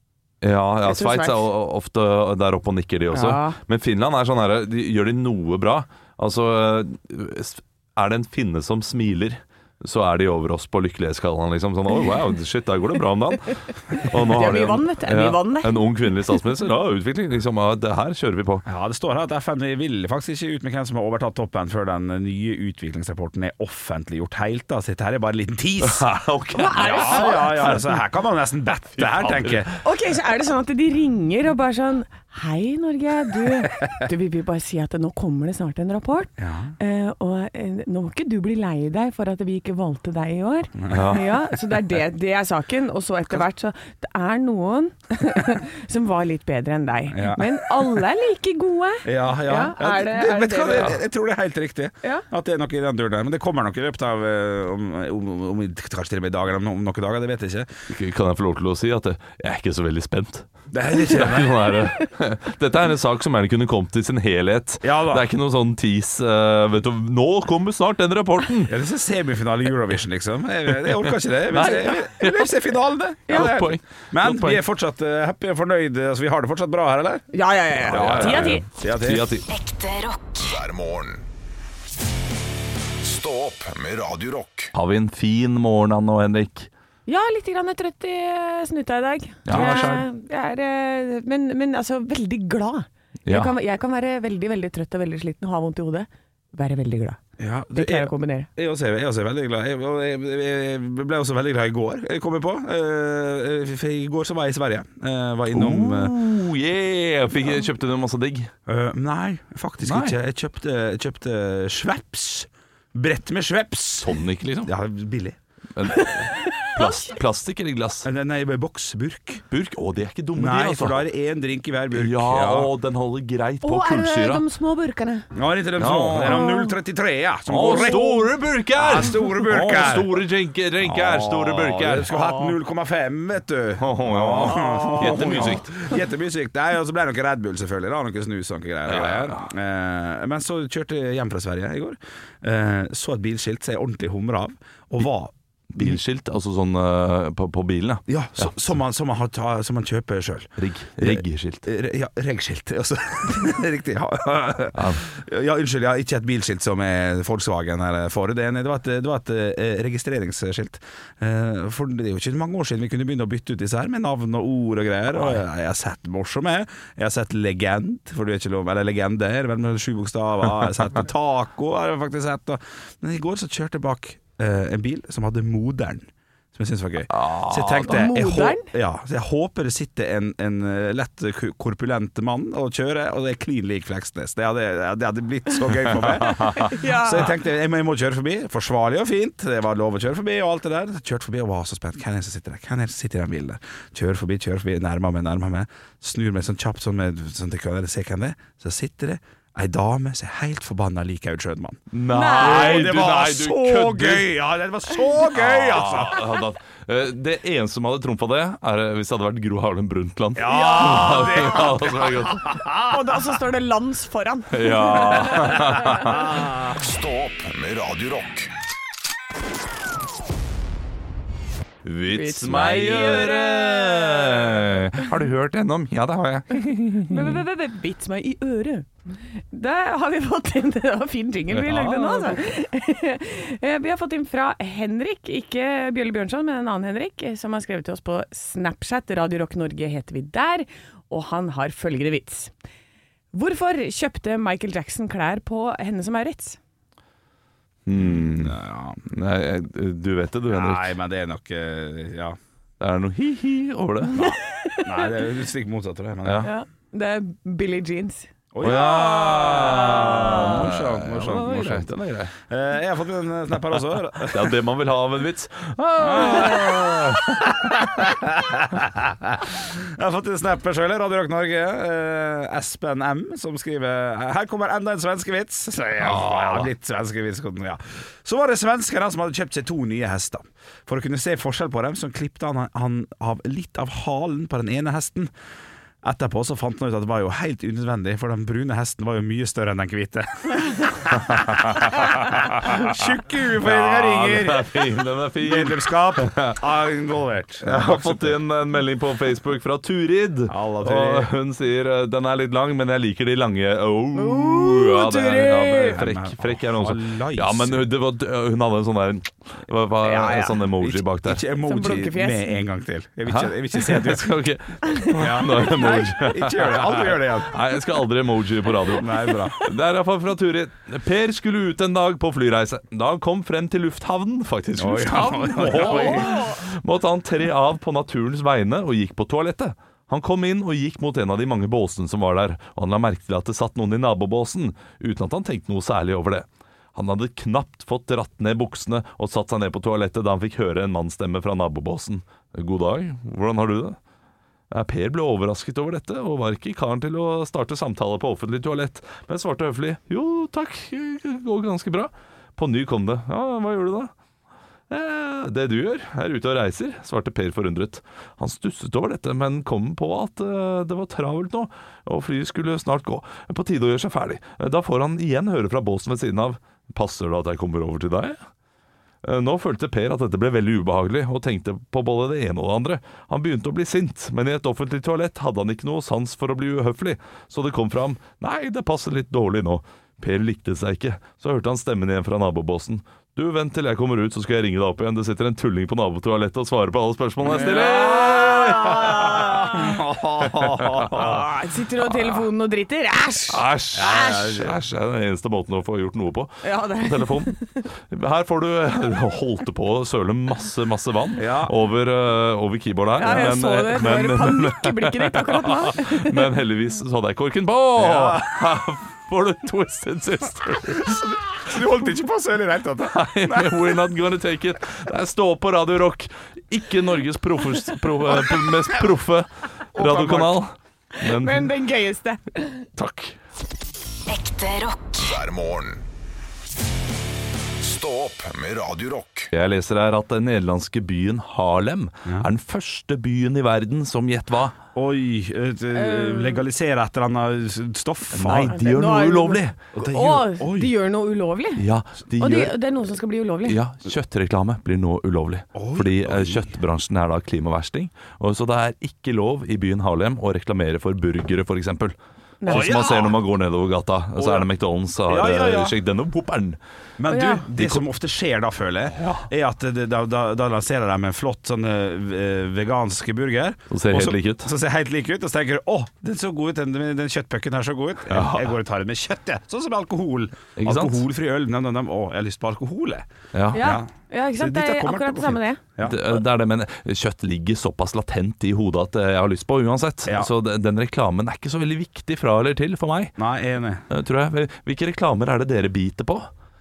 Ja, ja Jeg tror Sveits er Sveits. o- ofte der oppe og nikker, de også. Ja. Men Finland er sånn her de, Gjør de noe bra? Altså eh, s- Er det en finne som smiler? Så er de over oss på lykkelighetsskalaen. Liksom. Sånn, oh, wow, shit, der går det bra om dagen. Og nå Det er har de mye en- vann, vet du. Det er mye ja, vann der. En ung kvinnelig statsminister. Ja, utvikling. Liksom, ja, det her kjører vi på. Ja, Det står her at FN vil faktisk ikke ut med hvem som har overtatt toppen før den nye utviklingsrapporten er offentliggjort helt. Da. Så dette her er bare en liten tease. Ok. Ja, ja, ja, altså, her kan man nesten bette her, tenker jeg. Ok, så er det sånn at de ringer og bare sånn Hei, Norge. Du, du vi vil bare si at nå kommer det snart en rapport. Eh, og eh, nå må ikke du bli lei deg for at vi ikke valgte deg i år. Ja. så det er, det, det er saken. Og så etter hvert, så Det er noen som var litt bedre enn deg. Ja. Men alle er like gode. Ja, ja. Ja, er det- er det vet du hva, det- jeg, jeg tror det er helt riktig Ja. at det er noe i den duren der. Men det kommer nok i løpet av eh, om, om, om, Kanskje til og med i dag eller om, om noen dager, det vet jeg ikke. Kan jeg få lov til å si at eh, jeg er ikke så veldig spent? Det er ikke Det er ikke sånn her, eh, Dette er en sak som gjerne kunne kommet i sin helhet. Ja da. det er ikke noe sånn tease eh, vet du, 'Nå kommer snart den rapporten!' ja, det er sånn semifinale i Eurovision, liksom. Jeg, jeg orker ikke det. Jeg vil, se- jeg vil, jeg vil se finalen, det. Godt det er- poeng. Men Godt poeng. vi er fortsatt eh, happy og fornøyd. Altså, vi har det fortsatt bra her, eller? Ja, ja, ja. ja. Ti av ti. Ti av ti. Ti av ti. Ekte rock. hver morgen. Stå opp med Radio Rock. Har vi en fin morgen, Anne og Henrik? Ja, litt grann trøtt i eh, snuta i dag. Ja, hva jeg, jeg er, eh, men, men altså, veldig glad. Ja. Jeg, kan, jeg kan være veldig veldig trøtt og veldig sliten og ha vondt i hodet. Være veldig glad. Ja, du, Det jeg- klarer jeg å kombinere. Jeg også er, jeg også er veldig glad. Jeg, og jeg, jeg jeg ble også veldig glad i går, jeg kommer på. Eh, for I går så var jeg i Sverige. Eh, var innom eh, Oh, yeah! Fikk, kjøpte du masse digg? eh, Nei, faktisk Nei. ikke. Jeg kjøpte, jeg kjøpte Schweppes. Brett med Schweppes. Tonic, liksom? Ja, billig. Plast, plastikk eller glass? Eh, Nei, boks. Burk. Burk? Å, de er ikke dumme, Nei, de, altså. for da er det én drink i hver burk. ja, og den holder greit på Å, er det kullsyra. de små burkene? Nå er det ikke de små. Ja. sånn. Det er de 033, ja. Som Å, går rett store burker! Ja, store burker. Å, store drinker, drinker, store burker. Du skulle hatt 0,5, vet du. Åh, ja. Jättemye sykt. Jättemye Ah, sykt. Nei, og så ble det noe Red Bull, selvfølgelig. Da. Noe snus og noe greier. og greier. Eh, Men så kjørte jeg hjem fra Sverige i går. Eh, Så et bilskilt som jeg ordentlig humra av, og var Bilskilt, altså sånn eh, på, på bilen, ja. ja, så, Som, man, som, man, har ta- som man kjøper sjøl. Rigg. Riggeskilt. Ja, regskilt. Altså, riktig. Ja, ja, unnskyld, ja, ikke et bilskilt som er Volkswagen eller Ford. Det er en- det var et, det var et eh, registreringsskilt. Eh, For det er jo ikke mange år siden vi kunne begynne å bytte ut disse her med navn og ord og greier. Og jeg, jeg har sett morsomme, jeg har sett legend, for du er ikke lov Eller legende er det vel med sju bokstaver. Jeg har sett taco, har jeg faktisk sett. Og, men i går så kjørte jeg bak eh, en bil som hadde moderen. Som jeg syntes var gøy. Ah, Så jeg tenkte jeg, Moderen? hå- ja, så jeg håper det sitter en, en eh, lett k- korpulent mann og kjører, og det er klin lik Fleksnes. Det hadde, det hadde blitt så gøy for meg. Så jeg tenkte jeg må, jeg må kjøre forbi. Forsvarlig og fint, det var lov å kjøre forbi og alt det der. Kjørte forbi og var så spent. Hvem er det som sitter der? Hvem er det som sitter i den bilen der? Kjører forbi, kjører forbi, nærmer meg, nærmer meg. Snur meg sånn kjapt sånn, med, sånn til køen, se hvem det er. Så sitter det ei dame som er helt forbanna lik Aud Schødmann. Nei, Og det var så gøy! Ja, det var så gøy, altså! Ah, hadde hatt. Eh, Det eneste som hadde trumfa det, er eh, hvis det hadde vært Gro Harlem Brundtland. Ja, det hadde vært godt. Og da så står det lands foran. Ja. Stå opp med Radio Rock. Vits meg i øret! Har du hørt gjennom? Ja, det har jeg. Mm. Bits meg i øret. Der har vi fått inn Det var fin jingle vi lagde nå, altså. Eh, Vi har fått inn fra Henrik, ikke Bjølle Bjørnson, men en annen Henrik, eh, som har skrevet til oss på Snapchat. Radio Rock Norge heter vi der. Og han har følgende vits. Hvorfor kjøpte Michael Jackson klær på henne som Maurits? Hmm. Ja. Nei, jeg- du vet det du, Henrik. Nei, men det er nok eh, Ja. Det er noe hi-hi over det. Nei, det er jo stikk motsatt av det. Men, Ja. Ja, det er Billie Jeans. Å Å ja! Morsomt, Ja, morsomt. morsomt. Den er grei. Eh, jeg har fått en eh, snap her også. Det er det man vil ha av en vits. Ah! Jeg har fått en snap selv, Radio Rock Norge. Eh, Espen M, som skriver Her kommer enda en svenskevits. Så jeg har blitt svenskevits. Ja. Så var det svenskene som hadde kjøpt seg to nye hester. For å kunne se forskjell på dem, så klippte han, han av litt av halen på den ene hesten. Etterpå så fant han ut at det var jo helt unødvendig, for den brune hesten var jo mye større enn den hvite. Tjukkehueforeninga den ringer! er fin, den er fin. Medlemskap er involvert. Jeg har fått inn en melding på Facebook fra Turid. Halla, Turid. Og hun sier eh, den er litt lang, men jeg liker de lange oh, ja, det er- ja, det er Frekk, frekk er hun også. Hallais. Ja, men hun- det var, hun hadde en sånn der hva- hva- En sånn emoji bak der. Ikke Sånn emoji blunkefjes. med en gang til. Jeg vil ikke, jeg vil ikke se at vi skal Ok. Nå er det emoji. Ikke gjør det. Aldri gjør det igjen. Nei, jeg skal aldri emoji på radio. Nei, bra. Det er iallfall fra Turid. Per skulle ut en dag på flyreise. Da han kom frem til lufthavnen, faktisk Oi, lufthavnen, oi, oi, oi. Åh! måtte han tre av på naturens vegne og gikk på toalettet. Han kom inn og gikk mot en av de mange båsene som var der, og han la merke til at det satt noen i nabobåsen, uten at han tenkte noe særlig over det. Han hadde knapt fått dratt ned buksene og satt seg ned på toalettet da han fikk høre en mannsstemme fra nabobåsen. God dag, hvordan har du det? Ja, Per ble overrasket over dette, og var ikke karen til å starte samtale på offentlig toalett, men svarte høflig jo takk, det går ganske bra. På ny kom det ja, hva gjør du da? Eh, det du gjør, er ute og reiser, svarte Per forundret. Han stusset over dette, men kom på at eh, det var travelt nå, og flyet skulle snart gå. På tide å gjøre seg ferdig. Eh, Da får han igjen høre fra båsen ved siden av passer det at jeg kommer over til deg? Eh, Nå følte Per at dette ble veldig ubehagelig, og tenkte på både det ene og det andre. Han begynte å bli sint, men i et offentlig toalett hadde han ikke noe sans for å bli uhøflig, så det kom fram Nei, det passer litt dårlig nå. Per likte seg ikke, så hørte han stemmen igjen fra nabobåsen. Du, vent til jeg kommer ut, så skal jeg ringe deg opp igjen. Det sitter en tulling på nabotoalettet og svarer på alle spørsmålene jeg stiller! Ah, sitter du på telefonen og driter? Æsj! Æsj! Æsj! Æsj! Det er den eneste måten å få gjort noe på. Ja, det er telefon. Her får du eh, holdt på å søle masse, masse vann Ja. over, eh, over keyboardet her. ja, jeg så det. Det var men, panikk i blikket ditt akkurat nå. men heldigvis så hadde jeg korken på! Her får du Twisted Sisters Så du holdt ikke på å søle i det hele tatt? med We're Not Gonna Take It. Det er Stå på Radio Rock, ikke Norges proffes, pro, eh, mest proffe radiokanal. Men Men den gøyeste. takk. Ekte rock. hver morgen. Stå opp med Radio Rock. Jeg leser her at den nederlandske byen Harlem er den første byen i verden som gjett hva? Oi. eh, eh, Legalisere et eller annet stoff? Nei, faen. de gjør Nå noe er det- ulovlig! Det Å, gjør- oi. de gjør noe ulovlig? Ja, de Og de, gjør det er noe som skal bli ulovlig? Ja, kjøttreklame blir nå ulovlig. fordi eh, kjøttbransjen er da klimaversting. Og så det er ikke lov i byen Harlem å reklamere for burgere, f.eks. Nei. Sånn som man ser når man går nedover gata. Så er det McDonald's og Ja, har ja, ja. eh, sjekk denne popperen. Men Å, ja. du, det som ofte skjer da, føler jeg, er at det- da, da, da lanserer de en flott sånn eh, vegansk burger. Som ser helt og så- lik ut. Som ser helt lik ut. Og så tenker du å, den så god ut, den, den kjøttpucken her så god ut. Ja. Jeg, jeg går og tar den med kjøtt, jeg. Sånn som alkohol. Ikke sant? Alkoholfri øl. Nam, nam, nam. Å, jeg har lyst på alkohol, jeg. Ja. Ja, ja ikke sant? Det Dette er kommer akkurat det til å gå samme, det. fint. Ja. Det, eh, det er det, men kjøtt ligger såpass latent i hodet at eh, jeg har lyst på uansett. Ja. Så de- den reklamen er ikke så veldig viktig fra eller til for meg, Nei, jeg er enig. eh, tror jeg. Hvilke reklamer er det dere biter på?